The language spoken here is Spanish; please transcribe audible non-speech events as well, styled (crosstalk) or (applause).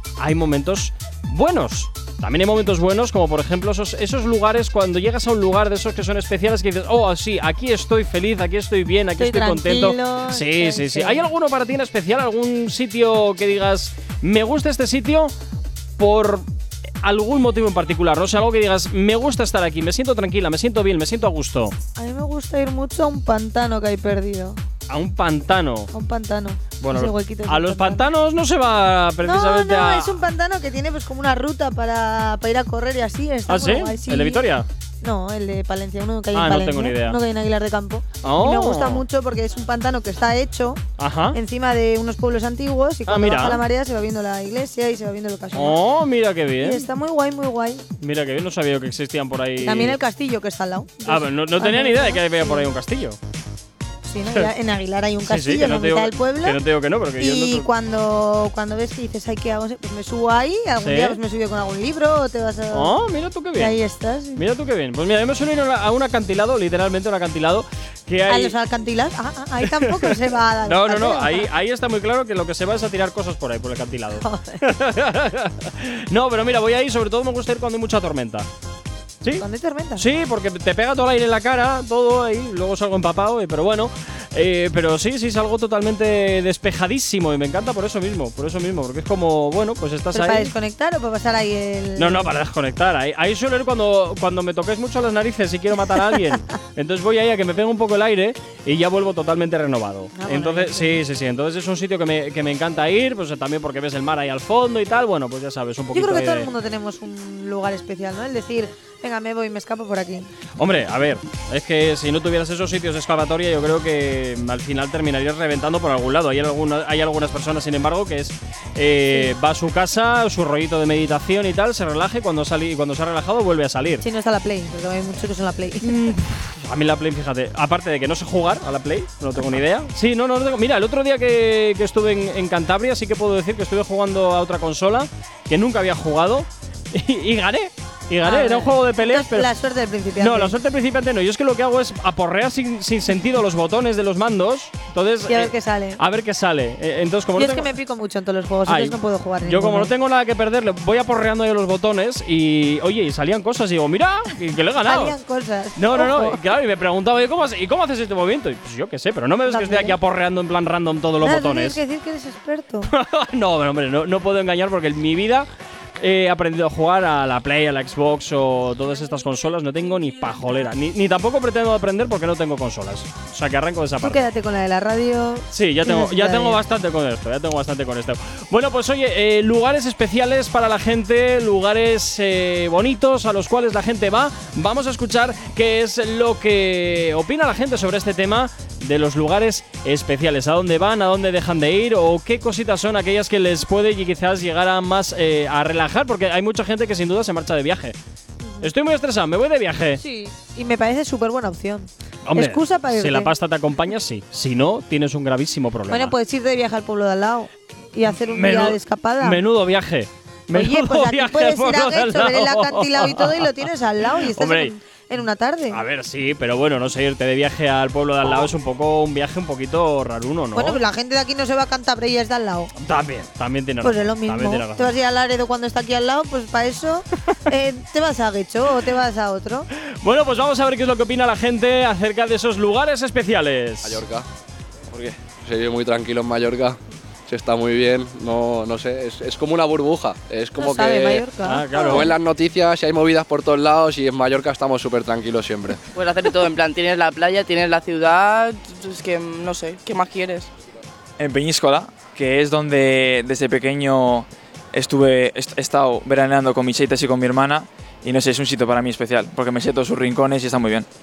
hay momentos buenos. También hay momentos buenos, como por ejemplo esos, esos lugares, cuando llegas a un lugar de esos que son especiales, que dices, oh, sí, aquí estoy feliz, aquí estoy bien, aquí estoy, Estoy contento. tranquilo, Sí, sí, sí. estoy- ¿Hay alguno para ti en especial, algún sitio que digas, me gusta este sitio por algún motivo en particular? No sé, algo que digas, me gusta estar aquí, me siento tranquila, me siento bien, me siento a gusto. A mí me gusta ir mucho a un pantano que hay perdido. A un pantano. A un pantano. Bueno, Ese huequito es a un los pantano. pantanos no se va No, precisamente no, a... ¿Ah, es un pantano que tiene pues como una ruta para, para ir a correr y así. Está ¿Ah, muy sí? guay, ¿El de Vitoria? No, el de Palencia, uno que hay Ah, en no Palencia. tengo ni idea. Uno que hay en Aguilar de Campo. Y me Oh. gusta mucho porque es un pantano que está hecho Ajá. encima de unos pueblos antiguos y cuando Ah, mira. baja la marea se va viendo la iglesia y se va viendo el castillo. Oh, mira qué Y bien. está muy guay, muy guay. Mira qué bien, no sabía que existían por ahí... También el castillo que está al lado. Ah, pero no, no Ah, tenía no, ni idea de no. que había por ahí un castillo. Sí, ¿no? Ya En Aguilar hay (laughs) un Sí, sí, castillo que en no la te digo mitad del que- pueblo. que no te digo que no, pero que yo no Y te- cuando, cuando ves que dices, ay, ¿qué hago? Pues me subo ahí, algún Sí. día pues me subo con algún libro o te vas a... Oh, mira tú qué bien. Y ahí estás. Mira tú qué bien. Pues mira, hemos unido a un acantilado, literalmente un acantilado, que A hay... los alcantilas, ah, ah, ahí tampoco se va (laughs) a dar. No, no, no. paseo. Ahí, ahí está muy claro que lo que se va es a tirar cosas por ahí, por el acantilado. (laughs) (laughs) no, pero mira, voy ahí. Sobre todo me gusta ir cuando hay mucha tormenta. ¿Sí? ¿Cuándo hay tormenta? Sí, porque te pega todo el aire en la cara, todo ahí. Luego salgo empapado, eh, pero bueno. Eh, pero sí, sí, salgo totalmente despejadísimo y me encanta por eso mismo, por eso mismo, porque es como, bueno, pues estás ¿Pero para ahí. desconectar o para pasar ahí el...? No, no, para desconectar. Ahí, ahí suelo ir cuando, cuando me toques mucho las narices y quiero matar a (laughs) alguien. Entonces voy ahí a que me pegue un poco el aire y ya vuelvo totalmente renovado. Ah, Entonces, sí, sí, sí. Entonces es un sitio que me, que me encanta ir, pues también porque ves el mar ahí al fondo y tal. Bueno, pues ya sabes, un Yo poquito creo que ahí todo de- el mundo tenemos un lugar especial, ¿no? El decir, venga, me voy, me escapo por aquí. Hombre, a ver, es que si no tuvieras esos sitios de excavatoria, yo creo que mm, al final terminarías reventando por algún lado. Hay, alguna- hay algunas personas, sin embargo, que es eh, va a su casa, su rollito de meditación y tal, se relaje y cuando, sali- cuando se ha relajado vuelve a salir. Si no está la Play, porque hay muchos que son la Play. Mm, A mí la Play, fíjate, aparte de que no sé jugar a la Play, no tengo ni idea. Sí, no, no, no tengo. Mira, el otro día que, que estuve en, en Cantabria, sí que puedo decir que estuve jugando a otra consola que nunca había jugado (laughs) y, y gané. Y gané, Ah, era un juego de peleas, Entonces, pero. La suerte del principiante. No, la suerte principiante no. Yo es que lo que hago es aporrear sin, sin sentido los botones de los mandos. Entonces. Y a ver eh, qué sale. A ver qué sale. Eh, Entonces, como Yo no es que tengo- me pico mucho en todos los juegos, Ay, entonces no puedo jugar. en yo como ninguno. no tengo nada que perder, le voy aporreando yo los botones y, oye, y salían cosas y digo, mira, que, que le he ganado. Habían cosas. No, no, no. Ojo. y Claro, y me preguntaba, ¿y cómo, hace- y cómo haces este movimiento? Y, pues yo qué sé, pero no me ves que estoy aquí aporreando en plan random todos los Nada, tú botones. Tienes que decir que eres (laughs) experto. no, pero hombre, no, no puedo engañar porque en mi vida he aprendido a jugar a la Play, a la Xbox o todas estas consolas. No tengo ni pajolera. Ni, ni tampoco pretendo aprender porque no tengo consolas. O sea, que arranco de esa Tú parte. quédate con la de la radio. Sí, ya y tengo, nos ya queda tengo bien. bastante con esto, ya tengo bastante con esto. Bueno, pues oye, eh, lugares especiales para la gente, lugares eh, bonitos a los cuales la gente va. Vamos a escuchar qué es lo que opina la gente sobre este tema de los lugares especiales, a dónde van, a dónde dejan de ir o qué cositas son aquellas que les puede y quizás llegar a más eh, a relajar, porque hay mucha gente que sin duda se marcha de viaje. Estoy muy estresado, me voy de viaje. Sí. Y me parece súper buena opción. Hombre, excusa para irte. si la pasta te acompaña, sí. Si no, tienes un gravísimo problema. Bueno, pues puedes irte de viaje al pueblo de al lado y hacer un día Menu- de escapada. Menudo viaje. Menudo Oye, pues aquí viaje al puedes ir pueblo de a Gate al sobre el lado. acantilado y todo y lo tienes al lado y estás Hombre. en, en una tarde. (laughs) A ver, sí, pero bueno, no sé, irte de viaje al pueblo de al lado es un poco un viaje un poquito raruno, ¿no? Bueno, pues la gente de aquí no se va a Cantabria y es de al lado. También, también tiene Pues es lo razón, mismo. también tiene razón. Te vas a ir a Laredo cuando está aquí al lado, pues para (laughs) eso eh, te vas a Guecho o te vas a otro. Bueno, pues vamos a ver qué es lo que opina la gente acerca de esos lugares especiales. Mallorca. Porque se vive muy tranquilo en Mallorca. Se está muy bien, no, no sé, es, es como una burbuja. Es como No que. sabe Mallorca. Ah, claro. Como en las noticias y hay movidas por todos lados y en Mallorca estamos súper tranquilos siempre. Puedes hacer de todo, en plan, tienes la playa, tienes la ciudad, es que no sé, ¿qué más quieres? en Peñíscola, que es donde desde pequeño estuve, est- he estado veraneando con mis cheitas y con mi hermana. Y no sé, es un sitio para mí especial, porque me sé todos sus rincones y está muy bien.